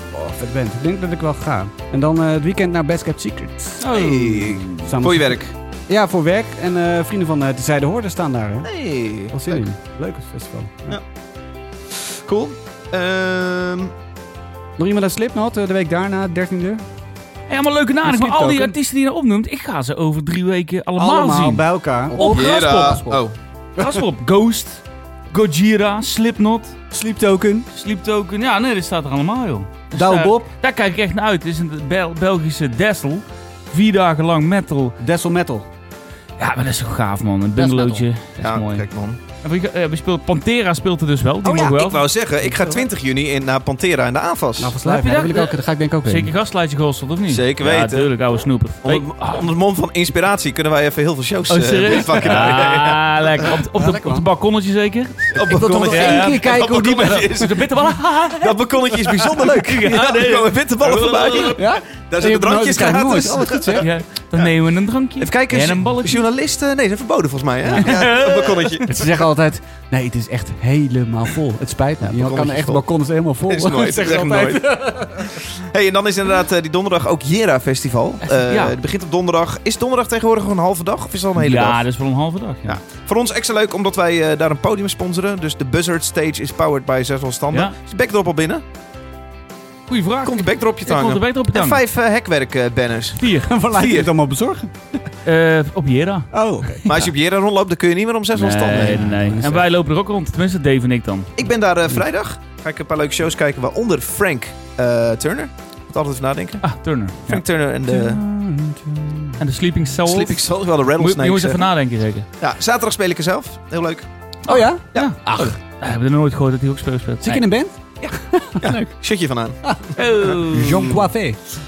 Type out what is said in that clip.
Oh, vet bent. Ik denk dat ik wel ga. En dan eh, het weekend naar Best Kept Secret. Hey, Samen- Voor je werk. Ja, voor werk. En eh, vrienden van eh De Zijde Hoorden staan daar. Hè? Hey, Wat zin leuk. in. Leuk het festival. Ja. Ja. Cool. Ehm, Nog iemand uit Slipknot eh, de week daarna, 13e? Hey, allemaal leuke nadenken, Met maar al die Sleeptoken. artiesten die je nou opnoemt, ik ga ze over drie weken allemaal, zien. bij elkaar. Op Jera. Graspop. Oh, Graspop, Ghost, Gojira, Slipknot, Sleeptoken. Sleeptoken. Ja, nee, dat staat er allemaal, joh. Dus Douwe daar- Bob. Daar kijk ik echt naar uit. Het is een Bel- Belgische Dessel. Vier dagen lang metal. Dessel Metal. Ja, maar dat is zo gaaf, man. Een bungalowtje. Dat is ja, mooi. kijk man. En we, eh, we speelt, Pantera speelt er dus wel. Die Oh ja, mogen wel. ik wou zeggen, ik ga 20 juni in, naar Pantera in de aanvas. Nou, van Heb Live. je hè, Daar, dat? wil ik ook, daar ga ik denk ik ook Zeker heen. gastlijstje geholsterd, of niet? Zeker Ja, weten. tuurlijk, oude snoeper. Hey. onder, onder het mond van inspiratie kunnen wij even heel veel shows Oh, eh, serieus? pakken. Ah, lekker. Op, de- op, Ja, de, lekker, op de man. balkonnetje zeker? Op dat nog balkonnetje. één Ja, keer dat kijken hoe die- balkonnetje is- De bitterballen. Dat balkonnetje is bijzonder leuk. Ja, daar komen witte ballen voorbij. Ja? Daar zitten drankjes Nooit. gratis. Oh, wat goed zeg. Ja, dan nemen we een drankje. Even kijken, En een balletje. journalisten... Nee, dat is verboden volgens mij, hè? Ja, op balkonnetje. Ze zeggen altijd, nee, het is echt helemaal vol. Het spijt me. je kan balkonnetje echt, vol. het balkon is helemaal vol. Is nooit, zeggen ze echt altijd. nooit. hey, en dan is inderdaad eh, die donderdag ook Jera Festival. Eh, ja. Het begint op donderdag. Is donderdag tegenwoordig gewoon een halve dag? Of is het al een nou hele ja, dag? dat is wel een halve dag. Ja. Ja. Voor ons extra leuk omdat wij eh, daar een podium sponsoren. Dus de Buzzard Stage is powered by Zeswal Standen. Ja. Is de backdrop al binnen? Goeie vraag. Komt de backdropje Ik te kon er hangen. beter op En bedanken. vijf eh, hekwerk-banners. Vier. En waar laat je Vier. het allemaal bezorgen? Eh, op Jera. Oh, oké. maar als je op Jera rondloopt, dan kun je niet meer om Zeswal Standen Nee, heen. nee, nee. En wij lopen er ook rond. Tenminste, Dave en ik dan. Ik ben daar eh, vrijdag. Ga ik een paar leuke shows kijken, waaronder Frank eh, Turner. Moet altijd even nadenken. Ah, Turner. Ja. Frank Turner en de En de Sleeping Soul. Sleeping Souls, wel de Rattlesnakes. Je moet eh. even nadenken zeker. ja, zaterdag speel ik er zelf. Heel leuk. Oh ja? Ah, hebben we nooit gehoord dat hij ook speelt. speelt. Zit je in een band? Shirtje van aan. Oh. Jean Coiffé.